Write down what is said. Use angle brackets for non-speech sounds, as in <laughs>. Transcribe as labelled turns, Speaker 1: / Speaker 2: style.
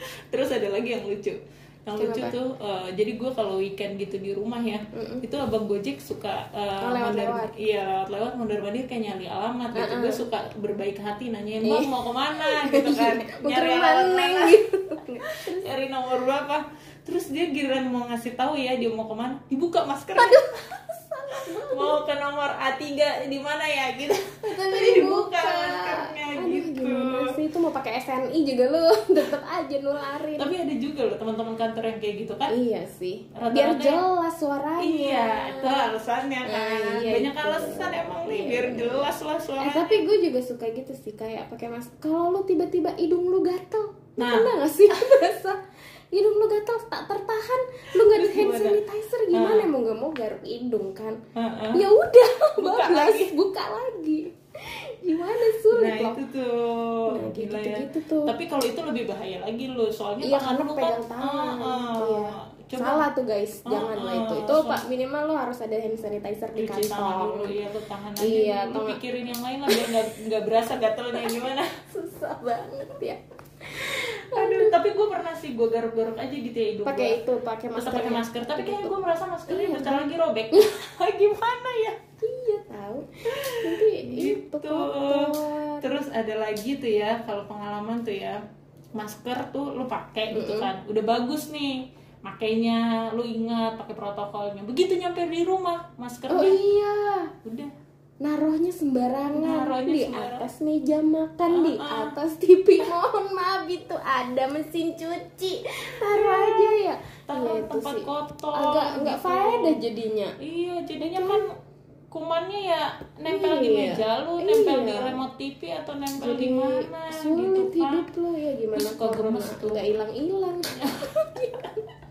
Speaker 1: terus ada lagi yang lucu yang lucu
Speaker 2: Kenapa?
Speaker 1: tuh eh, jadi gue kalau weekend gitu di rumah ya itu abang gojek suka eh,
Speaker 2: Oh,
Speaker 1: mondar-
Speaker 2: lewat-lewat.
Speaker 1: iya lewat-lewat mondar mandir kayak nyari alamat gitu gue suka berbaik hati nanyain
Speaker 2: Iya.
Speaker 1: bang mau kemana gitu
Speaker 2: <laughs>
Speaker 1: kan
Speaker 2: Mau ke
Speaker 1: nyari
Speaker 2: rumah
Speaker 1: alamat
Speaker 2: Neng,
Speaker 1: mana.
Speaker 2: Iya, gitu.
Speaker 1: cari nomor berapa terus dia giliran mau ngasih tahu ya dia mau kemana dibuka masker mau ke nomor A3 di mana ya gitu
Speaker 2: tapi
Speaker 1: Jadi
Speaker 2: dibuka
Speaker 1: maskernya
Speaker 2: aduh
Speaker 1: gitu
Speaker 2: gimana sih itu mau pakai SNI juga lo <laughs> tetep aja nularin
Speaker 1: tapi ada juga loh teman-teman kantor yang kayak gitu kan
Speaker 2: iya sih
Speaker 1: Rata-rata
Speaker 2: biar
Speaker 1: ya.
Speaker 2: jelas suaranya
Speaker 1: iya itu alasannya kan
Speaker 2: Nah, iya
Speaker 1: banyak
Speaker 2: itu.
Speaker 1: alasan emang nih
Speaker 2: Iya.
Speaker 1: biar jelas lah suara
Speaker 2: Eh tapi gue juga suka gitu sih kayak pakai masker. Kalau lu tiba-tiba hidung lu gatel, lu
Speaker 1: Nah.
Speaker 2: pernah gak sih <laughs> merasa hidung lu gatel tak tertahan, lu gak ada
Speaker 1: Terus
Speaker 2: hand
Speaker 1: gimana? Nah.
Speaker 2: sanitizer gimana mau gak mau garuk hidung kan?
Speaker 1: Heeh.
Speaker 2: Ya udah,
Speaker 1: <laughs> Buka
Speaker 2: bablas,
Speaker 1: lagi.
Speaker 2: buka lagi. Gimana sulit
Speaker 1: nah
Speaker 2: loh.
Speaker 1: itu tuh
Speaker 2: Nah, kayak
Speaker 1: gila ya.
Speaker 2: gitu-gitu tuh.
Speaker 1: tapi kalau itu lebih bahaya lagi loh soalnya
Speaker 2: Iya
Speaker 1: tangan
Speaker 2: karena
Speaker 1: lu kan
Speaker 2: pegang tangan.
Speaker 1: ah, ah.
Speaker 2: Iya.
Speaker 1: Coba
Speaker 2: Salah tuh guys,
Speaker 1: Ah,
Speaker 2: jangan lah
Speaker 1: ah,
Speaker 2: itu. Itu
Speaker 1: so-
Speaker 2: Pak minimal lo harus ada hand sanitizer di
Speaker 1: cuci tangan dulu
Speaker 2: kantong.
Speaker 1: iya lu tahan aja
Speaker 2: Iya,
Speaker 1: dulu, lu
Speaker 2: tangan.
Speaker 1: pikirin yang lain lah biar nggak nggak berasa gatelnya
Speaker 2: <laughs>
Speaker 1: gimana
Speaker 2: Susah banget ya.
Speaker 1: aduh tapi gue pernah sih gue garuk-garuk aja gitu ya hidung
Speaker 2: Pakai itu, pakai
Speaker 1: tetap
Speaker 2: masker. ya.
Speaker 1: pakai masker tapi kayaknya gue merasa maskernya
Speaker 2: Iya.
Speaker 1: bentar lagi robek <laughs> gimana ya
Speaker 2: Iya tahu. Nanti itu
Speaker 1: gitu
Speaker 2: kotor.
Speaker 1: terus ada lagi tuh ya kalau pengalaman tuh ya masker tuh lu pakai gitu kan udah bagus nih makainya lu ingat pakai protokolnya begitu nyampe di rumah
Speaker 2: Oh
Speaker 1: maskernya
Speaker 2: iya,
Speaker 1: udah
Speaker 2: naruhnya sembarangan
Speaker 1: Naruhnya
Speaker 2: di
Speaker 1: sembarangan.
Speaker 2: atas meja makan di
Speaker 1: Uh-uh.
Speaker 2: atas TV <laughs> mohon maaf itu ada mesin cuci taruh aja ya
Speaker 1: Tempat-
Speaker 2: Iya, itu
Speaker 1: Iya. tempat
Speaker 2: sih.
Speaker 1: kotor
Speaker 2: agak nggak
Speaker 1: gitu.
Speaker 2: faedah jadinya
Speaker 1: Iya, jadinya kan kumannya ya nempel di
Speaker 2: Iya.
Speaker 1: meja lu, nempel
Speaker 2: Iya.
Speaker 1: di remote TV atau nempel
Speaker 2: jadi
Speaker 1: di mana
Speaker 2: Iya, sulit
Speaker 1: gitu kan.
Speaker 2: hidup lo ya gimana
Speaker 1: Terus kok
Speaker 2: corona
Speaker 1: gemes tuh.
Speaker 2: nggak hilang hilang